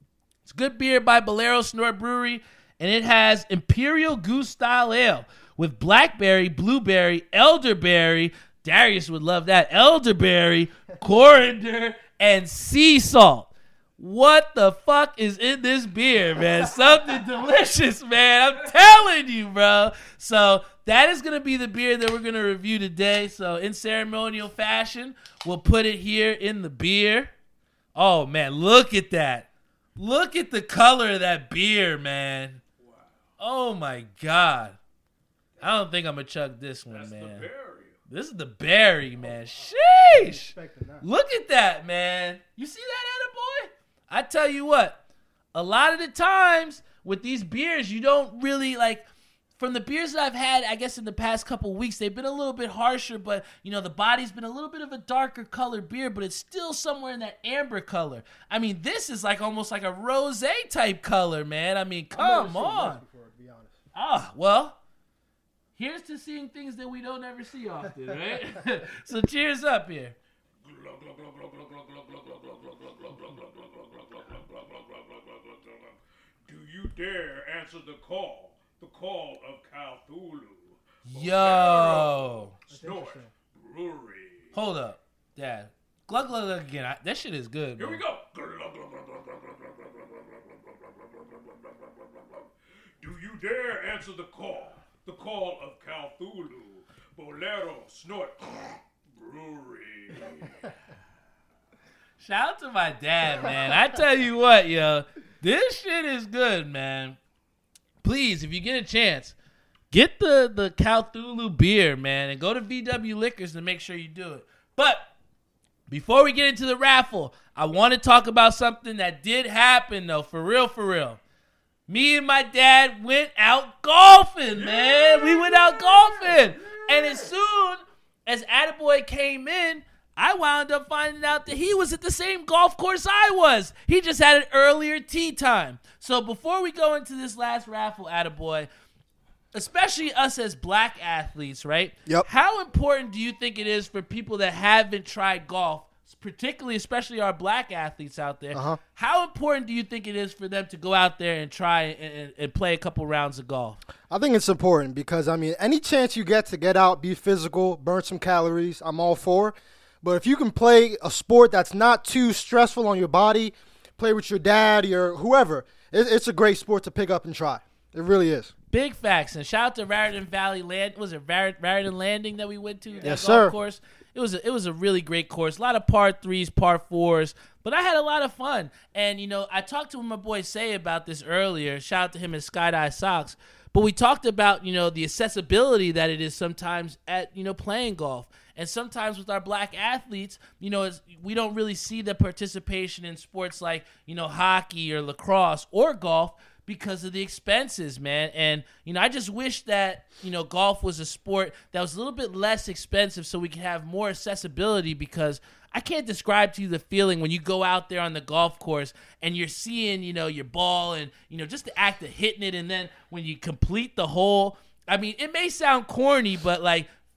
It's a good beer by Bolero Snort Brewery, and it has Imperial Goose Style Ale with blackberry, blueberry, elderberry. Darius would love that. Elderberry, coriander, and sea salt. What the fuck is in this beer, man? Something delicious, man. I'm telling you, bro. So that is gonna be the beer that we're gonna review today. So in ceremonial fashion, we'll put it here in the beer. Oh man, look at that. Look at the color of that beer, man. Oh my god. I don't think I'm gonna chug this one, man. This is the berry, man. Sheesh. Look at that, man. You see that, boy? I tell you what, a lot of the times with these beers, you don't really like. From the beers that I've had, I guess in the past couple weeks, they've been a little bit harsher, but you know the body's been a little bit of a darker colored beer, but it's still somewhere in that amber color. I mean, this is like almost like a rosé type color, man. I mean, I've never come seen on. before, to be honest. Ah, well, here's to seeing things that we don't ever see often, right? so cheers up here. You dare answer the call? The call of Cthulhu. Yo. Snort. Brewery. Hold up. Dad. Glug glug glug again. I, that shit is good. Here bro. we go. Do you dare answer the call? The call of Cthulhu. Bolero Snort Brewery. Shout out to my dad, man. I tell you what, yo. This shit is good, man. Please, if you get a chance, get the the Cthulhu beer, man, and go to VW Liquors to make sure you do it. But before we get into the raffle, I want to talk about something that did happen, though, for real, for real. Me and my dad went out golfing, man. We went out golfing. And as soon as Attaboy came in, I wound up finding out that he was at the same golf course I was. He just had an earlier tee time. So before we go into this last raffle, Attaboy, especially us as black athletes, right? Yep. How important do you think it is for people that haven't tried golf, particularly, especially our black athletes out there? Uh-huh. How important do you think it is for them to go out there and try and, and, and play a couple rounds of golf? I think it's important because I mean, any chance you get to get out, be physical, burn some calories, I'm all for. But if you can play a sport that's not too stressful on your body, play with your dad or whoever, it, it's a great sport to pick up and try. It really is. Big facts and shout out to Raritan Valley Land. Was it Rar- Raritan Landing that we went to? Yes, golf sir. Course. It was a, it was a really great course. A lot of par threes, par fours, but I had a lot of fun. And you know, I talked to my boy Say about this earlier. Shout out to him at Skydive Socks. But we talked about you know the accessibility that it is sometimes at you know playing golf. And sometimes with our black athletes, you know, we don't really see the participation in sports like, you know, hockey or lacrosse or golf because of the expenses, man. And, you know, I just wish that, you know, golf was a sport that was a little bit less expensive so we could have more accessibility because I can't describe to you the feeling when you go out there on the golf course and you're seeing, you know, your ball and, you know, just the act of hitting it. And then when you complete the hole, I mean, it may sound corny, but like